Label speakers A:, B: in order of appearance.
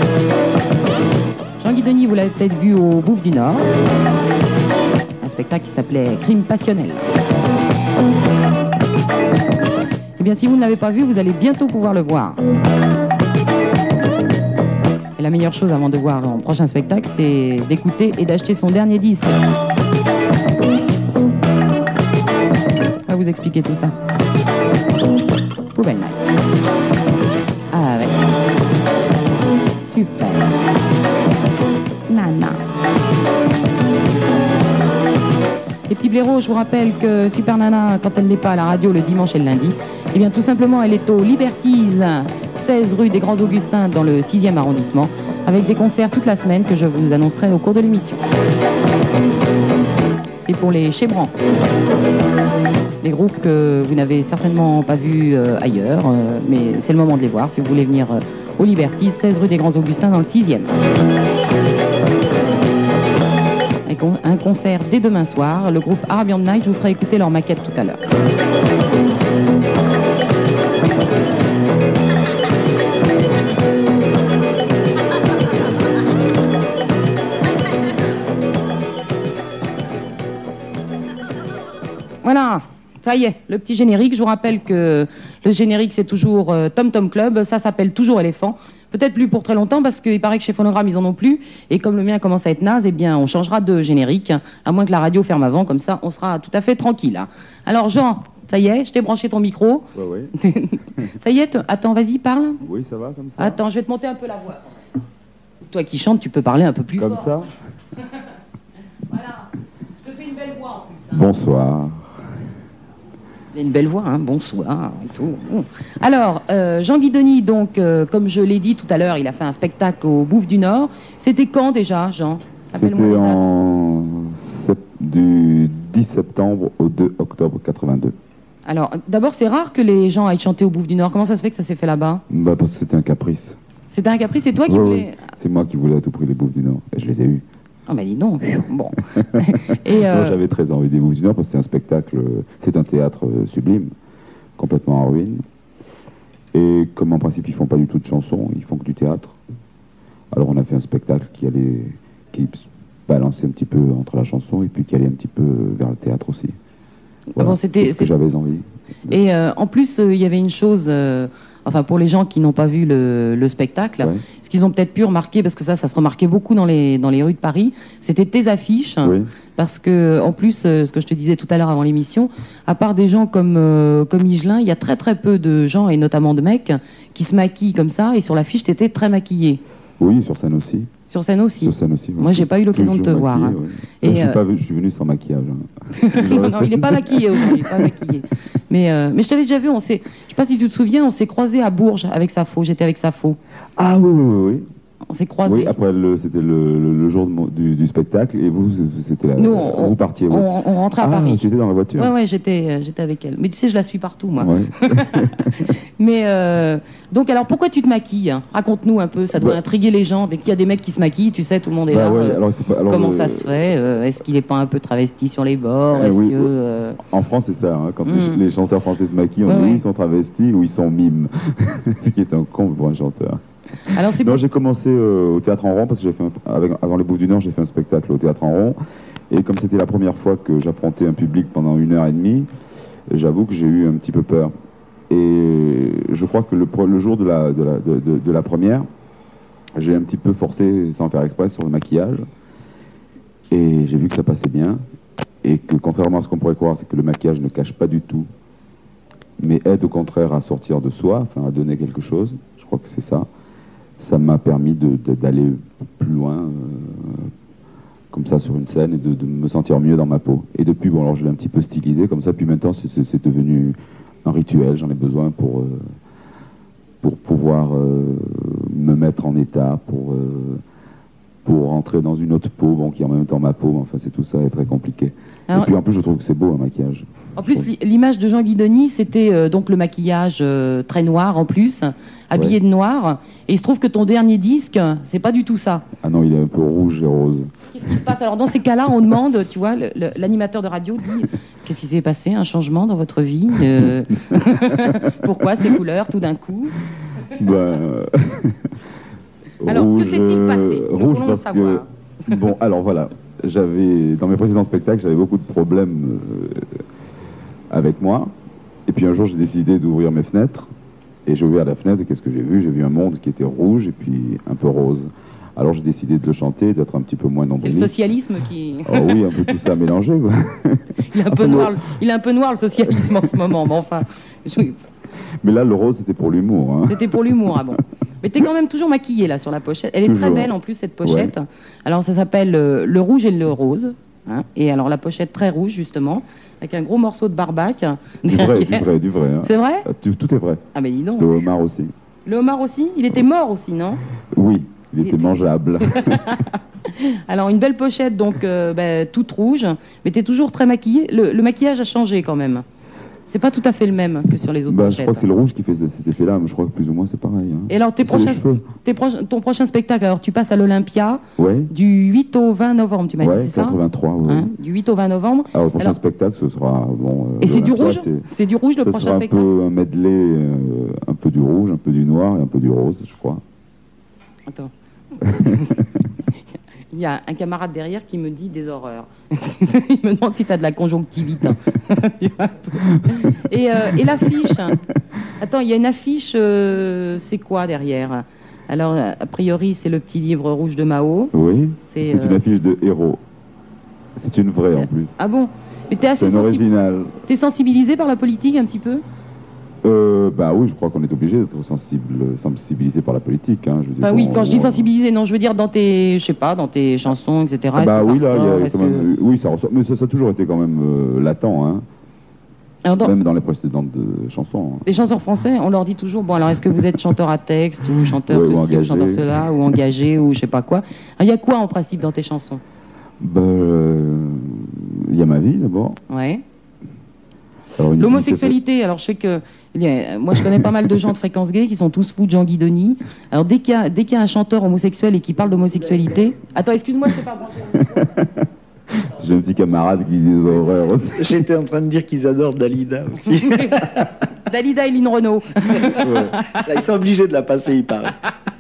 A: Jean-Guy Denis, vous l'avez peut-être vu au Bouffe du Nord. Un spectacle qui s'appelait Crime passionnel. Eh bien, si vous ne l'avez pas vu, vous allez bientôt pouvoir le voir. Et la meilleure chose avant de voir son prochain spectacle, c'est d'écouter et d'acheter son dernier disque. On va vous expliquer tout ça. Poubelle Night. Avec. Super. Nana. Les petits blaireaux, je vous rappelle que Super Nana, quand elle n'est pas à la radio le dimanche et le lundi, eh bien tout simplement, elle est au Libertise, 16 rue des Grands Augustins, dans le 6e arrondissement, avec des concerts toute la semaine que je vous annoncerai au cours de l'émission. C'est pour les Chébrans, des groupes que vous n'avez certainement pas vus euh, ailleurs, euh, mais c'est le moment de les voir si vous voulez venir euh, au Libertise, 16 rue des Grands Augustins, dans le 6e. Un con- un concert dès demain soir. Le groupe Arabian Night, je vous ferai écouter leur maquette tout à l'heure. Voilà, Ça y est, le petit générique. Je vous rappelle que le générique, c'est toujours euh, Tom Tom Club. Ça s'appelle toujours Éléphant. Peut-être plus pour très longtemps parce qu'il paraît que chez Phonogramme, ils en ont plus. Et comme le mien commence à être naze, eh bien, on changera de générique. hein, À moins que la radio ferme avant. Comme ça, on sera tout à fait tranquille. hein. Alors, Jean, ça y est, je t'ai branché ton micro.
B: Ouais, ouais.
A: ça y est, te- attends, vas-y, parle.
B: Oui, ça va comme ça
A: Attends, je vais te monter un peu la voix. quand même. Toi qui chantes, tu peux parler un peu plus
B: Comme
A: fort.
B: ça
A: Voilà. Je te fais une belle voix en plus.
B: Bonsoir.
A: Il a une belle voix, hein, bonsoir et tout. Bon. Alors, euh, Jean-Guy Denis, donc, euh, comme je l'ai dit tout à l'heure, il a fait un spectacle au Bouffe du Nord. C'était quand déjà, Jean Rappelle-moi les
B: C'était
A: dates.
B: en sept- du 10 septembre au 2 octobre 82.
A: Alors, d'abord, c'est rare que les gens aillent chanter au Bouffe du Nord. Comment ça se fait que ça s'est fait là-bas
B: Bah parce que c'était un caprice.
A: C'était un caprice, c'est toi qui
B: Ouais,
A: voulais...
B: ouais. C'est moi qui voulais à tout prix les Bouffes du Nord. Et je les ai eus.
A: Ah bah dis donc, bon. et euh,
B: Moi j'avais très envie des Bouffes du Nord parce que c'est un spectacle, euh, c'est un théâtre euh, sublime, complètement en ruine. Et comme en principe ils font pas du tout de chansons, ils font que du théâtre. Alors on a fait un spectacle qui allait, qui s- balançait un petit peu entre la chanson et puis qui allait un petit peu euh, vers le théâtre aussi.
A: Ah bon,
B: c'est
A: c'était-
B: ce que
A: c'est-
B: j'avais envie.
A: et, euh, en plus, euh, il y avait une chose, euh, enfin, pour les gens qui n'ont pas vu le, le spectacle,
B: Ouais.
A: ce qu'ils ont peut-être pu remarquer, parce que ça, ça se remarquait beaucoup dans les, dans les rues de Paris, c'était tes affiches.
B: Oui.
A: Parce que, en plus, euh, ce que je te disais tout à l'heure avant l'émission, à part des gens comme, euh, comme Higelin, il y a très très peu de gens, et notamment de mecs, qui se maquillent comme ça, et sur l'affiche, t'étais très maquillé.
B: Oui, sur scène aussi.
A: Sur scène aussi.
B: Sur scène aussi. oui.
A: Moi, j'ai pas eu l'occasion de
B: Toujours
A: te voir,
B: maquillé, ouais.
A: Et,
B: Je suis
A: euh,
B: pas venu- je suis venu sans maquillage. hein.
A: non, non, il n'est pas maquillé aujourd'hui, pas maquillé. Mais, euh, mais je t'avais déjà vu, on s'est, je sais pas si tu te souviens, on s'est croisé à Bourges avec Sapho, j'étais avec Sapho.
B: Ah oui, oui, oui, oui.
A: On s'est croisé.
B: Oui, après, le- c'était le, le- le jour de mon- du, du spectacle, et vous, c'était la,
A: Nous, on-
B: vous partiez.
A: on,
B: oui.
A: on rentrait à
B: Ah,
A: Paris.
B: J'étais dans la voiture.
A: Ouais, ouais, j'étais, euh, j'étais avec elle. Mais tu sais, je la suis partout, moi.
B: Ouais. Ah,
A: Mais euh, donc alors pourquoi tu te maquilles hein Raconte-nous un peu, ça doit
B: Bah-
A: intriguer les gens. Dès qu'il y a des mecs qui se maquillent, tu sais, tout le monde est
B: Bah
A: là.
B: ouais,
A: euh,
B: alors, il faut pas- alors,
A: comment
B: euh,
A: ça se fait Euh, Est-ce qu'il n'est pas un peu travesti sur les bords
B: Eh
A: Est-ce
B: oui,
A: que
B: oui.
A: euh,
B: En France, c'est ça. hein, quand
A: Mm.
B: les, les chanteurs français se maquillent, on
A: Ouais,
B: dit
A: ouais.
B: ou ils sont travestis ou ils sont mimes. Ce qui est un con pour un chanteur.
A: alors c'est
B: Non, j'ai commencé euh, au théâtre en rond parce que j'ai fait un- avec- avant les Bouffes du Nord, j'ai fait un spectacle au théâtre en rond. Et comme c'était la première fois que j'affrontais un public pendant une heure et demie, j'avoue que j'ai eu un petit peu peur. Et je crois que le, pro- le jour de la, de la, de- de- de la première, j'ai un petit peu forcé, sans faire exprès, sur le maquillage. Et j'ai vu que ça passait bien. Et que contrairement à ce qu'on pourrait croire, c'est que le maquillage ne cache pas du tout, mais aide au contraire à sortir de soi, enfin à donner quelque chose. Je crois que c'est ça ça m'a permis de- de- d'aller plus loin, euh, comme ça, sur une scène, et de, de me sentir mieux dans ma peau. Et depuis, bon, alors je l'ai un petit peu stylisé, comme ça, puis maintenant, c'est- c'est c'est devenu un rituel, j'en ai besoin pour, euh, pour pouvoir euh, me mettre en état, pour, euh, pour entrer dans une autre peau, bon, qui est en même temps ma peau, mais enfin, c'est tout ça, est très compliqué.
A: Alors-
B: et puis, en plus, je trouve que c'est beau, un maquillage.
A: en plus li- l'image de Jean Guidoni, c'était euh, donc le maquillage euh, très noir en plus, habillé
B: Ouais.
A: de noir. Et il se trouve que ton dernier disque, euh, c'est pas du tout ça.
B: Ah non, il est un peu rouge et rose.
A: Qu'est-ce qui se passe Alors dans ces cas-là, on demande, tu vois, le- le- l'animateur de radio dit qu'est-ce qui s'est passé, un changement dans votre vie Euh, Pourquoi ces couleurs tout d'un coup
B: Ben, euh,
A: Alors, que s'est-il
B: euh,
A: passé Nous
B: Rouge
A: voulons le
B: parce
A: savoir.
B: que bon, alors voilà, j'avais dans mes précédents spectacles, j'avais beaucoup de problèmes euh, avec moi. Et puis un jour, j'ai décidé d'ouvrir mes fenêtres et j'ai ouvert la fenêtre et qu'est-ce que j'ai vu J'ai vu un monde qui était rouge et puis un peu rose. Alors j'ai décidé de le chanter, d'être un petit peu moins
A: C'est le
B: nombriliste.
A: socialisme qui.
B: bah Oh oui, Ah, bah. un peu tout ça mélangé quoi.
A: Il est un peu
B: peu
A: noir, il est un peu noir le socialisme en ce moment, mais enfin, je-
B: Mais là, le rose c'était pour l'humour. Hein.
A: c'était pour l'humour, ah bon. Mais t'es quand même toujours maquillée là sur la pochette. Elle est très
B: Toujours.
A: belle en plus cette pochette. Alors ça s'appelle euh, le rouge et le rose. hein. Et alors la pochette très rouge justement, avec un gros morceau de barbac. hein,
B: Du vrai, du
A: derrière.
B: vrai, du vrai. hein.
A: C'est vrai
B: Ah, tu- Tout est vrai.
A: Ah mais dis donc.
B: Le homard aussi.
A: Le homard aussi Il était mort aussi, non
B: Oui, il
A: Il-
B: était mangeable.
A: Alors une belle pochette donc euh, ben, toute rouge, mais t'es toujours très maquillée. Le, le maquillage a changé quand même. C'est pas tout à fait le même que sur les autres
B: Bah, je
A: pochettes.
B: crois que c'est le rouge qui fait cet effet-là, mais je crois que plus ou moins c'est pareil. Hein.
A: Et alors, tes
B: C'est les
A: prochains,
B: cheveux.
A: tes proches- ton prochain spectacle, alors tu passes à l'Olympia
B: Ouais,
A: du 8 au 20 novembre, tu m'as dit,
B: ouais,
A: c'est ça
B: 83, oui.
A: Hein Du 8 au 20 novembre.
B: Alors, le prochain
A: Alors-
B: spectacle, ce sera. Bon, euh,
A: Et c'est du
B: l'Olympia,
A: rouge
B: c'est-
A: C'est du rouge le
B: Ce
A: prochain
B: sera un
A: spectacle
B: peu un medley, euh, un peu du rouge, un peu du noir et un peu du rose, je crois.
A: Attends. Il y a un camarade derrière qui me dit des horreurs. Il me demande si tu as de la conjonctivite. hein. Tu vois. et euh, et l'affiche Attends, il y a une affiche, euh, c'est quoi derrière Alors, a priori, c'est le petit livre rouge de Mao.
B: Oui.
A: C'est,
B: C'est
A: euh,
B: une affiche de héros. C'est une vraie en plus.
A: Ah bon Mais t'es
B: C'est
A: assez
B: une
A: sensibilisé,
B: originale.
A: t'es sensibilisé par la politique un petit peu
B: Euh, bah oui, je crois qu'on est obligé d'être sensible, sensibilisé par la politique. Hein, je veux dire,
A: Bah oui,
B: on-
A: quand je dis
B: on-
A: sensibilisé, non, je veux dire dans tes, je sais pas, dans tes chansons, etc.
B: Ah
A: Est-ce
B: bah
A: que ça
B: oui, là, il y a
A: ressort
B: quand
A: Est-ce que-
B: même- euh, oui, ça ressort. Mais ça, ça a toujours été quand même euh, latent, hein,
A: Alors, dans-
B: même dans les précédentes euh, chansons. hein.
A: Les chanteurs français, on leur dit toujours, bon alors est-ce que vous êtes chanteur à texte ou chanteur
B: Ouais, ou
A: ceci ou,
B: engagé.
A: chanteur cela ou engagé ou je sais pas quoi. Alors, Il y a quoi en principe dans tes chansons
B: Bah, euh, il y a ma vie d'abord.
A: Ouais.
B: Alors, une-
A: L'homosexualité, alors je sais que il y a- moi je connais pas mal de gens de fréquence gay qui sont tous fous de Jean-Guy Denis. Alors dès qu'il y, a- dès qu'il y a un chanteur homosexuel et qui parle d'homosexualité... Attends, excuse-moi, je t'ai pas branché.
B: euh, J'ai un petit camarade qui dit des horreurs aussi.
C: J'étais en train de dire qu'ils adorent Dalida aussi.
A: Dalida et Lynn Renault.
C: Là, ils sont obligés de la passer, il paraît.